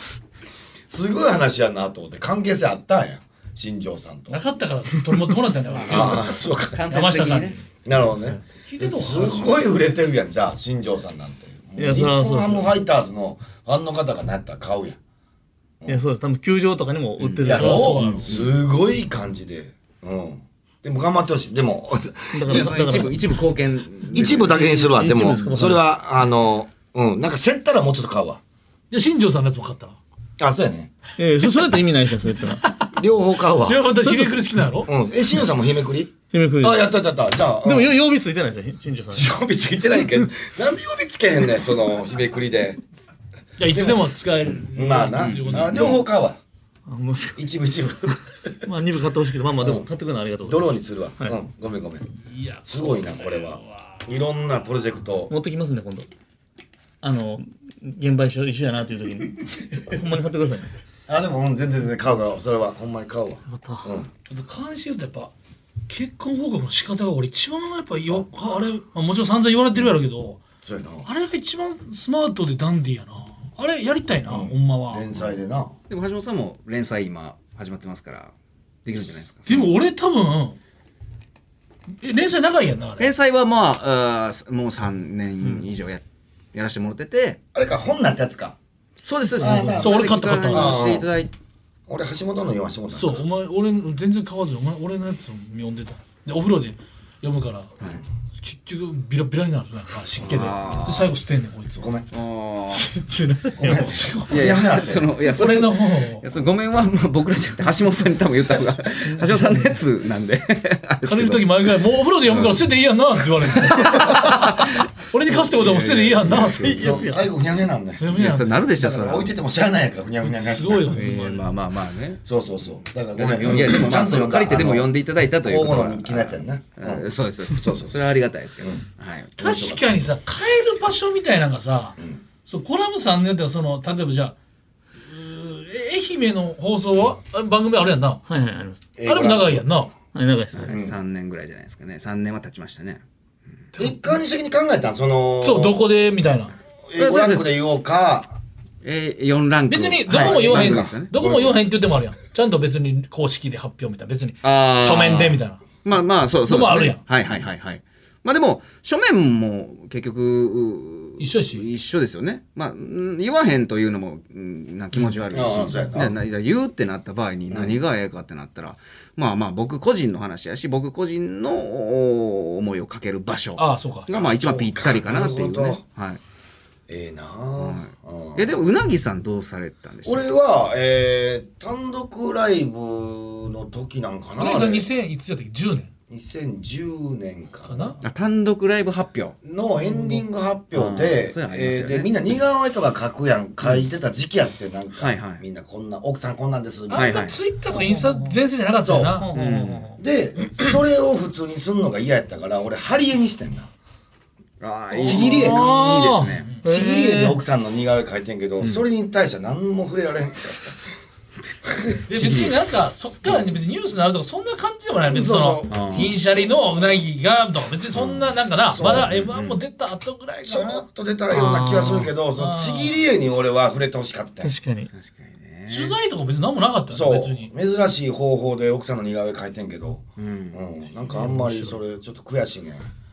すごい話やなと思って関係性あったんや新庄さんとなかったから取り持ってもらったんだからああそうか間山接下的さにんにねなるほどね聞いてんのすごい売れてるやんじゃあ新庄さんなんていや日そりゃそう本ですよハムファイターズのファンの方がなったら買うやんいやそうです多分球場とかにも売ってるやし、そりゃそうろやうろんすごい感じでうんでも頑張ってほしいでもだからそのだか一ら部一部貢献一部だけにするわで一部もですかそれはあのうんなんか競ったらもうちょっと買うわじゃあ新庄さんのやつも買ったらあそうやねええそそうやって意味ないですよそうやったら両方買うわいやまたひねくり好きなのうんえ新庄さんもひめくりひめくりあやったやったやったじゃあでもうんよ曜日ついてないですよ新庄さん 曜日ついてないけどなんで曜日つけへんねんそのひめくりでいやいつでも使えるまあなということあ両方買うわあもう一部一部まあ二部買ってほしいけどまあまあでもうん買ってくるのはありがとうござ ドいロますーにするわ、はいうんごめんごめんいやすごいなこれはいろんなプロジェクト持ってきますんで今度あの現場一緒一緒やなという時にほんまに買ってくださいねあでも、うん、全然全然買う買うそれはほんまに買うわよかったうんあと監修ってやっぱ結婚報告の仕方が俺一番やっぱよあれ、まあ、もちろん散々言われてるやろうけどそうやなあれが一番スマートでダンディーやなあれやりたいな、ほんまは連載でなでも橋本さんも連載今始まってますからできるんじゃないですかでも俺多分え連載長いやんなあれ連載はまああーもう3年以上や,、やらせてもらっててあれか本なったやつかそうですあーなそう俺買った買ったしていただいて俺橋本の読ましてもらったそうお前俺全然買わずにお前俺のやつを読んでたでお風呂で読むから、結局ビラビラになるなんか湿気でであー最後捨てんねんこい つをごめんあーごめんい やいやめなっや、てその、いや、それ俺の。の方いをやそのごめんは、まあ、僕らじゃなくて橋本さんに多分言った方が橋本さんのやつなんであれですけど借りる時毎回「もうお風呂で読むから捨てていいやんな」って言われる俺に貸すってことはもう捨てていいやんなってそう最後ふにゃふにゃなんだよいやそれなるでしょだそかれら置いてても知らないやからふにゃふにゃなやつすごいよほんまえにーまあまあまあねそうそうそうだからいやごめんでもいやでもまあそれを借りてでも読んでいただいたということ交は互の日記のやつやんなあそうですそうそうそれはありがたいですけど、はい確かにさ変える場所みたいなのがさ、そうコラムさんのやつはその例えばじゃあうー愛媛の放送はあ番組あれやんなはいはいありますあれも長いやんなはい長いですはい、3年ぐらいじゃないですかね3年は経ちましたね一貫に主義に考えたんそのそうどこでみたいな A5 ランクで言おうかえー、4ランク別にどこも言わへん、はい番組ですよねどこも言わへんって言ってもあるやんちゃんと別に公式で発表みたいな別にあー書面でみたいなまあまあそうそうのもあですねるやんはいはいはいはいまあでも書面も結局う一緒やし一緒ですよねまあうん言わへんというのもうんな気持ち悪いし、うんああそうやなねな言うってなった場合に何がええかってなったら、まあまあ僕個人の話やし僕個人のお思いをかける場所ああそうかがまあ一番ぴったりかなっていうそうかなるねほ。はい。ええなえあでもうなぎさんどうされたんでしょう。俺はえー単独ライブの時なんかな金井さんあれ2000いつやったっけ10年2010年かかななあ単独ライブ発表。のエンディング発表あーで,、そういうのありますえよーねでみんな似顔絵とか書くやん書いてた時期やってなんか、はいはいみんなこんな奥さんこんなんですみたいなはあいんなツイッターとかインスタ全盛じゃなかったよなううんんでそれを普通にすんのが嫌やったから俺貼り絵にしてんなああいいちぎり絵かいいですね。ちぎり絵で奥さんの似顔絵描いてんけど、それに対して何も触れられへんかったで別になんかそっから別にニュースになるとかそんな感じでもない別にそそうそううんの銀シャリのうなぎがとか別にそんななんかなそうまだ M1 も出た後ぐらいちょかろなっと出たような気はするけどあーそのちぎり絵に俺は触れてほしかったんや確かに確かにね。取材とか別に何もなかったよそうね別に珍しい方法で奥さんの似顔絵描いてんけど、うん。うん、なんかあんまりそれちょっと悔しいね